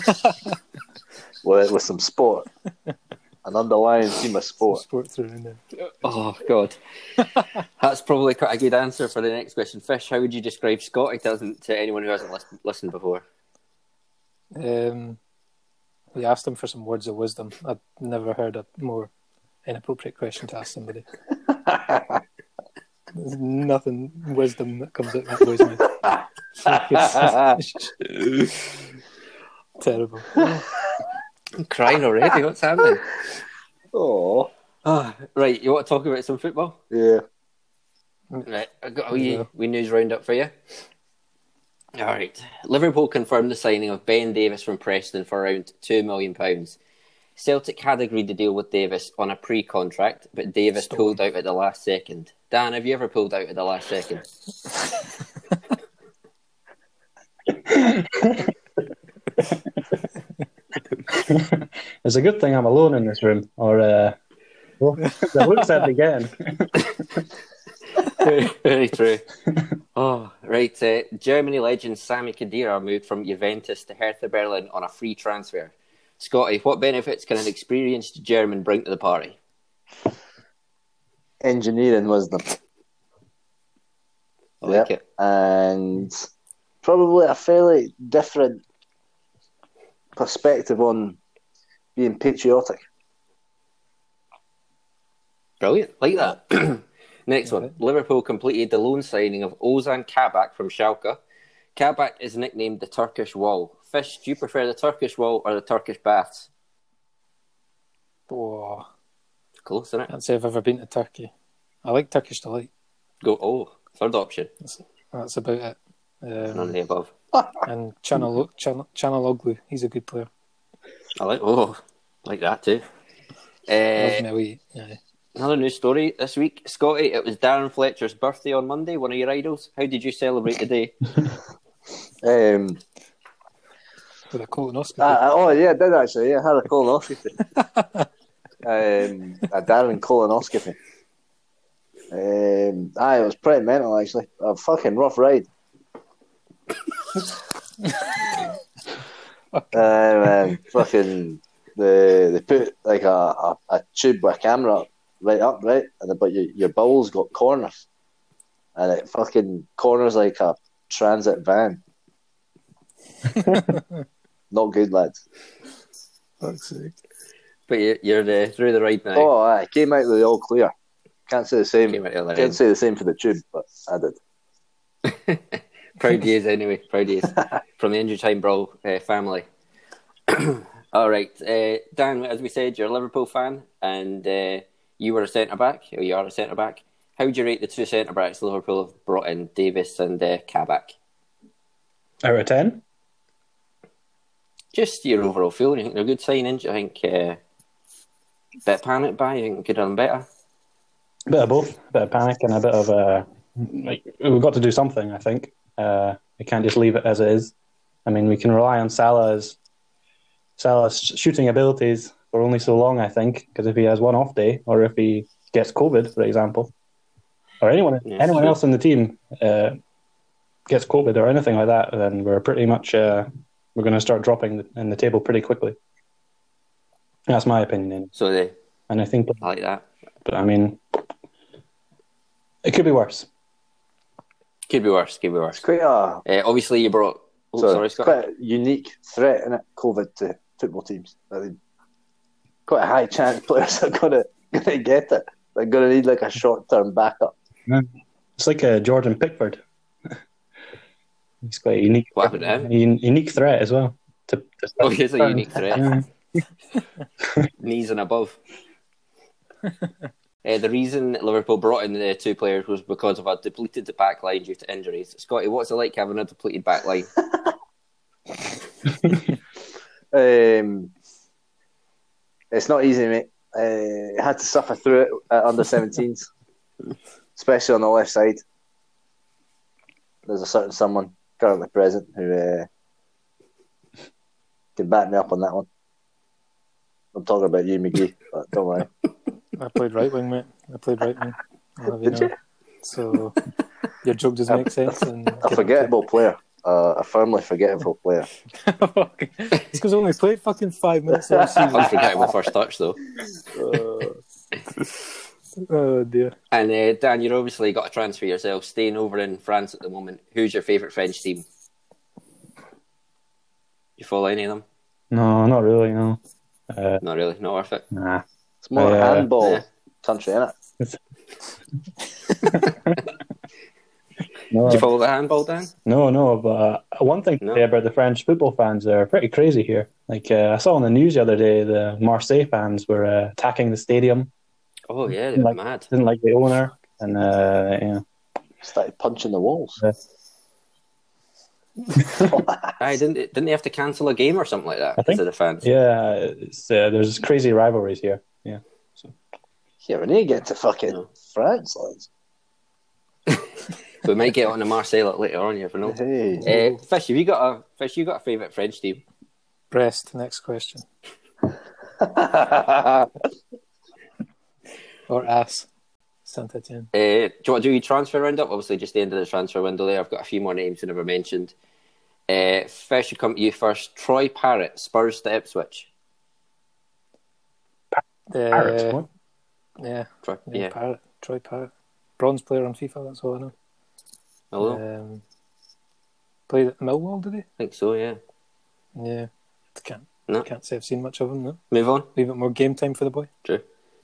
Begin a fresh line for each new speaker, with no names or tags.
With, with some sport. An underlying theme of sport.
Sport through and then.
Oh, God. That's probably quite a good answer for the next question. Fish, how would you describe Scotty doesn't to anyone who hasn't lis- listened before?
Um, we asked him for some words of wisdom. I'd never heard a more inappropriate question to ask somebody. There's nothing wisdom that comes out that boy's mouth. Terrible.
I'm crying already. What's happening?
Oh,
Ah, right, you want to talk about some football?
yeah.
Right, I got a wee,
Yeah.
wee news roundup for you. All right. Liverpool confirmed the signing of Ben Davis from Preston for around £2 million. Celtic had agreed to deal with Davis on a pre contract, but Davis pulled out at the last second. Dan, have you ever pulled out at the last second?
it's a good thing I'm alone in this room. Or uh, well, the looks at it again.
Very true. Oh, right. Uh, Germany legend Sami Khedira moved from Juventus to Hertha Berlin on a free transfer. Scotty, what benefits can an experienced German bring to the party?
Engineering wisdom.
I like
Yep.
it.
And probably a fairly different perspective on being patriotic.
Brilliant. Like that. Next one. Liverpool completed the loan signing of Ozan Kabak from Schalke. Kabak is nicknamed the Turkish Wall. Fish, do you prefer the Turkish Wall or the Turkish Baths?
Oh,
Close, isn't it?
can't say I've ever been to Turkey. I like Turkish delight.
Go, oh, third option.
That's, that's about it. Um,
None of the above.
and Channel Channel Oglu. He's a good player.
I like, oh, like that too.
Love
Uh,
me, we- yeah.
another news story this week. Scotty, it was Darren Fletcher's birthday on Monday, one of your idols. How did you celebrate the day?
Um,
with a colonoscopy.
I- I- oh, yeah, I did actually. Yeah, I had a colonoscopy. um, a Darren colonoscopy. Um, aye, it was pretty mental actually. A fucking rough ride. um, um, fucking the they put like a, a, a tube with a camera up, right up right, and the, but your your bowels got corners, and it fucking corners like a transit van. Not good, lads.
Fuck's sake.
But you, you're uh, through the ride now.
Oh, I came out with the all clear. Can't say the same.
Came out the other
Can't
end.
say the same for the tube, but I did.
Proud years, anyway. Proud years from the Injury Time Brawl uh, family. All right, uh, Dan. As we said, you're a Liverpool fan, and uh, you were a centre back, or you are a centre back. How would you rate the two centre backs Liverpool have brought in, Davis and uh, Kabak?
Out of ten?
Just your overall feeling. I think they're good signings. I think uh, bit panic by. I think could have done better.
A bit of both, a bit of panic and a bit of uh, like we've got to do something. I think uh, we can't just leave it as it is. I mean, we can rely on Salah's Salah's sh- shooting abilities for only so long. I think because if he has one off day, or if he gets COVID, for example, or anyone
Yeah,
anyone
true.
else in the team uh, gets COVID or anything like that, then we're pretty much uh, we're going to start dropping in the table pretty quickly. That's my opinion,
So they,
and I think
I like that.
but I mean, it could be worse.
Could be worse. Could be
It's
worse.
quite a
Uh, obviously, you brought. Oh, sorry,
sorry,
Scott.
quite a unique threat in it. COVID to football teams. I mean, quite a high chance players are gonna gonna get it. They're gonna need like a short term backup.
It's like uh, Jordan Pickford. He's quite a unique,
What happened to him?
un- unique threat as well. To, to-
Oh, he's a unique threat.
Yeah.
knees and above. uh, the reason Liverpool brought in the two players was because of a depleted back line due to injuries. Scotty, what's it like having a depleted back line?
Um, it's not easy, mate. Uh, I had to suffer through it at under 17s, especially on the left side. There's a certain someone currently present who uh, can back me up on that one. I'm talking about you, McGee, but don't worry.
I played right wing, mate. I played right wing. I'll have you
Did
know. So your joke doesn't make sense. And
A forgettable player, uh, a firmly forgettable player.
it's because I only played fucking five minutes last season.
Unforgettable first touch, though.
oh dear.
And uh, Dan, you're obviously got a transfer yourself, staying over in France at the moment. Who's your favourite French team? You follow any of them?
No, not really. No, uh,
Not really, not worth it.
nah.
It's more
Yeah.
handball
Yeah.
country, innit?
No,
Do you follow the handball, Dan?
no, no. But uh, one thing to
No.
say about the French football fans, they're pretty crazy here. Like uh, I saw on the news the other day, the Marseille fans were uh, attacking the stadium.
Oh, yeah, they're
Like-
mad.
Didn't like the owner, and uh, yeah,
Started punching the walls.
Aye, didn't, they- didn't they have to cancel a game or something like that
I think-
because of the fans?
yeah. It's, uh, there's crazy rivalries here. Yeah.
Yeah, we need to get to fucking
No.
France, lads.
We might get on to Marseille later on, you never know.
Hey.
Uh, Fish, have you got a Fish? You got a favourite French team?
Breast. Next question. Or ass. Saint Etienne.
Uh, do you want to do your transfer roundup? Obviously, just the end of the transfer window there. I've got a few more names I never mentioned. Uh, Fish, you come to you first. Troy Parrott, Spurs to Ipswich.
Uh,
Pirates, what?
Yeah,
Troy,
yeah,
yeah,
Parrot, Troy Parrot, bronze player on FIFA. That's all I know.
hello.
Um, played at Millwall, did he?
I think so. Yeah.
Yeah, can't
No.
can't say I've seen much of him. No,
Move on.
a little bit more game time for the boy.
True.